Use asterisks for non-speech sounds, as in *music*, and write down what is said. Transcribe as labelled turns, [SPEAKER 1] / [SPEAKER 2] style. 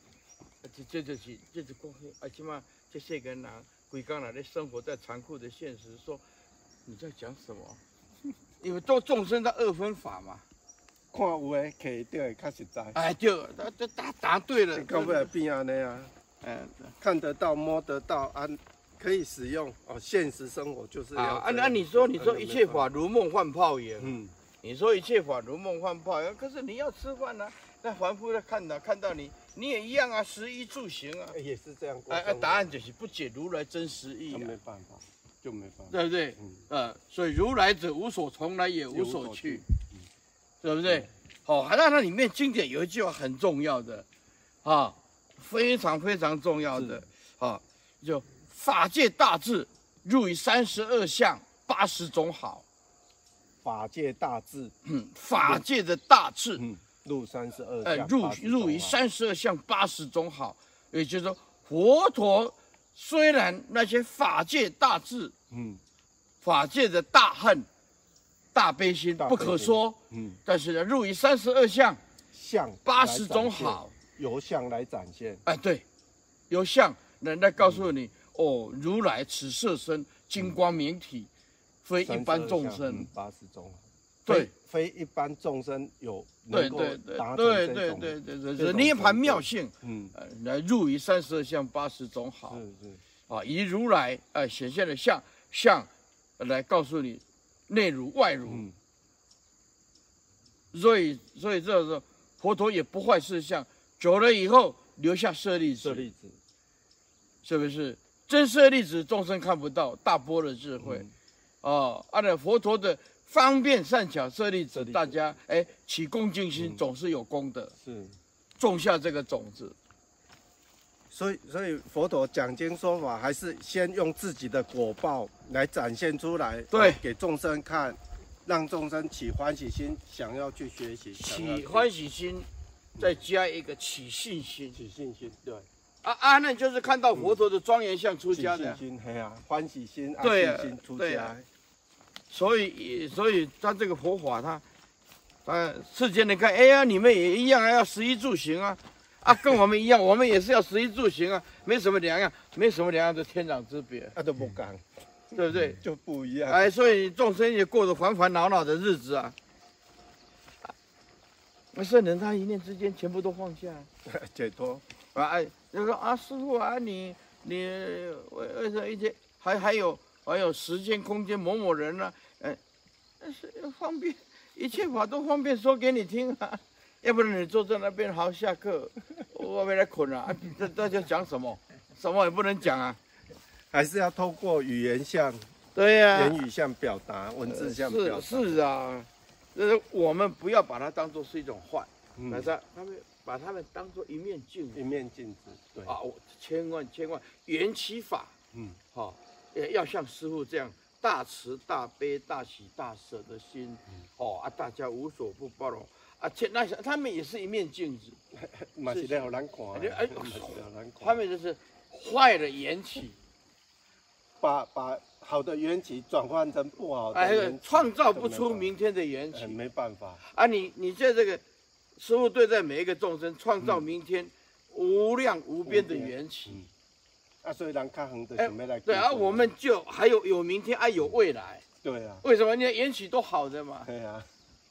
[SPEAKER 1] 啊，这这就是这就是过去，啊，起码这些个人，规工人咧生活在残酷的现实说。你在讲什么？因为做众生的二分法嘛。
[SPEAKER 2] 看有诶，摕到诶较实在，
[SPEAKER 1] 哎，对，他他答答对了
[SPEAKER 2] 这。到尾变安尼啊，
[SPEAKER 1] 哎，
[SPEAKER 2] 看得到、摸得到，啊，可以使用哦。现实生活就是要
[SPEAKER 1] 啊，
[SPEAKER 2] 这
[SPEAKER 1] 按
[SPEAKER 2] 样
[SPEAKER 1] 按你说，你说一切，法如梦幻泡影，
[SPEAKER 2] 嗯，
[SPEAKER 1] 你说一切法如梦幻泡影，可是你要吃饭啊，那凡夫在看到看到你，你也一样啊，食衣住行啊。
[SPEAKER 2] 也是这样过
[SPEAKER 1] 哎
[SPEAKER 2] 生活。
[SPEAKER 1] 哎，答案就是不解如来真实意
[SPEAKER 2] 就
[SPEAKER 1] 啊
[SPEAKER 2] 没，办法，就没办法。
[SPEAKER 1] 对不对？
[SPEAKER 2] 嗯，
[SPEAKER 1] 呃，所以如来者无所从来，也无
[SPEAKER 2] 无
[SPEAKER 1] 所
[SPEAKER 2] 所
[SPEAKER 1] 去
[SPEAKER 2] 去，
[SPEAKER 1] 对不对？好、那那里面经典有一句话很重要的，啊，非常非常重要的，啊，就法界大智入于三十二相八十种好，
[SPEAKER 2] 法界大智，
[SPEAKER 1] 嗯，法界的大智，
[SPEAKER 2] 嗯，入三十二
[SPEAKER 1] 呃，
[SPEAKER 2] 相，
[SPEAKER 1] 入
[SPEAKER 2] 八十
[SPEAKER 1] 入
[SPEAKER 2] 种
[SPEAKER 1] 于
[SPEAKER 2] 啊，
[SPEAKER 1] 三十二相八十种好，也就是说，佛陀虽然那些法界大智、
[SPEAKER 2] 嗯
[SPEAKER 1] 法界的大恨、大悲心
[SPEAKER 2] 大
[SPEAKER 1] 不
[SPEAKER 2] 悲
[SPEAKER 1] 可
[SPEAKER 2] 心
[SPEAKER 1] 说，
[SPEAKER 2] 嗯，
[SPEAKER 1] 但是呢，入于三十二相
[SPEAKER 2] 相
[SPEAKER 1] 八
[SPEAKER 2] 来
[SPEAKER 1] 十
[SPEAKER 2] 展
[SPEAKER 1] 种
[SPEAKER 2] 现，
[SPEAKER 1] 好，
[SPEAKER 2] 由相来展现，嗯
[SPEAKER 1] 哎，对，有相人家告诉你、哦，如来此色身金光明体，非一般众生，
[SPEAKER 2] 八十嗯种好，
[SPEAKER 1] 对
[SPEAKER 2] 非，非一般众生有
[SPEAKER 1] 对
[SPEAKER 2] 能够
[SPEAKER 1] 对对
[SPEAKER 2] 达成
[SPEAKER 1] 对
[SPEAKER 2] 这
[SPEAKER 1] 对
[SPEAKER 2] 种
[SPEAKER 1] 对，对
[SPEAKER 2] 这
[SPEAKER 1] 对，
[SPEAKER 2] 种
[SPEAKER 1] 涅盘
[SPEAKER 2] 成就
[SPEAKER 1] 妙性，
[SPEAKER 2] 嗯，
[SPEAKER 1] 呃，来入于三十二相八十种好
[SPEAKER 2] 是是，
[SPEAKER 1] 啊，以如来呃显现的相相来告诉你内如外如，
[SPEAKER 2] 嗯
[SPEAKER 1] 所以所以这时候佛陀也不坏事相，久了以后留下舍利子，
[SPEAKER 2] 这例子，嗯
[SPEAKER 1] 是不是？真舍利子众生看不到，大波的智慧，哦，按照佛陀的方便善巧舍利
[SPEAKER 2] 舍
[SPEAKER 1] 子
[SPEAKER 2] 利，子
[SPEAKER 1] 大家哎起恭敬心，总是有功德，
[SPEAKER 2] 是。
[SPEAKER 1] 种下这个种子，
[SPEAKER 2] 所以，所以佛陀讲经说法，还是先用自己的果报来展现出来，
[SPEAKER 1] 对
[SPEAKER 2] 哦给众生看，让众生起欢喜心，想要去学习，想要
[SPEAKER 1] 起
[SPEAKER 2] 去
[SPEAKER 1] 欢喜心，再加一个起信心
[SPEAKER 2] 起信心，对，
[SPEAKER 1] 啊啊，那就是看到佛陀的庄严像出
[SPEAKER 2] 起
[SPEAKER 1] 家的
[SPEAKER 2] 信，心，嘿啊，欢喜心，啊
[SPEAKER 1] 对啊
[SPEAKER 2] 信心出
[SPEAKER 1] 对
[SPEAKER 2] 家
[SPEAKER 1] 啊，所以所以他这个佛法他，他世间人看，哎呀，你们也一样啊，要食衣住行啊。啊，跟我们一样，我们也是要食衣住行啊，没什么两样，没什么两样的天壤之别，
[SPEAKER 2] 啊他都不敢，
[SPEAKER 1] 对不对？
[SPEAKER 2] 就不一样。
[SPEAKER 1] 嗯哎，所以众生也过着烦烦恼恼的日子啊。那圣人他一念之间全部都放下
[SPEAKER 2] *laughs* 解脱，
[SPEAKER 1] 啊，哎，就说啊，师傅啊，你你为为什么一些还还有还有时间空间某某人呢、哎，但是方便一切法都方便说给你听啊，要不然你坐在那边好下课，我外面来捆啊，啊这这就讲什么，什么也不能讲啊，
[SPEAKER 2] 还是要透过语言像、
[SPEAKER 1] 对呀、
[SPEAKER 2] 言语像表达，文字像表达。
[SPEAKER 1] 是是啊，就是我们不要把它当做是一种坏，
[SPEAKER 2] 嗯
[SPEAKER 1] 把它他们把它们当做一面镜子
[SPEAKER 2] 一面镜子，对，
[SPEAKER 1] 啊，我千万千万缘起法，
[SPEAKER 2] 嗯，
[SPEAKER 1] 哈、也要像师傅这样大慈大悲大喜大舍的心，哦啊，大家无所不包容啊，且那他们也是一面镜子，
[SPEAKER 2] 嘛是了难看
[SPEAKER 1] 哎
[SPEAKER 2] 的，嗯
[SPEAKER 1] 哎
[SPEAKER 2] 嘛是了难看。
[SPEAKER 1] 他们就是坏的缘起，
[SPEAKER 2] 把把好的缘起转换成不好的
[SPEAKER 1] 哎
[SPEAKER 2] 缘起，，
[SPEAKER 1] 创造不出明天的缘
[SPEAKER 2] 哎
[SPEAKER 1] 起。
[SPEAKER 2] 没办法，
[SPEAKER 1] 啊你，你在这个师傅对待每一个众生，创造明天无量嗯无边嗯的缘起。
[SPEAKER 2] 啊，所以人较远的
[SPEAKER 1] 哎
[SPEAKER 2] 想要来。
[SPEAKER 1] 对啊，我们就还有有明天，还有未来。
[SPEAKER 2] 对啊，
[SPEAKER 1] 为什么？人家缘起都好的嘛，
[SPEAKER 2] 对啊，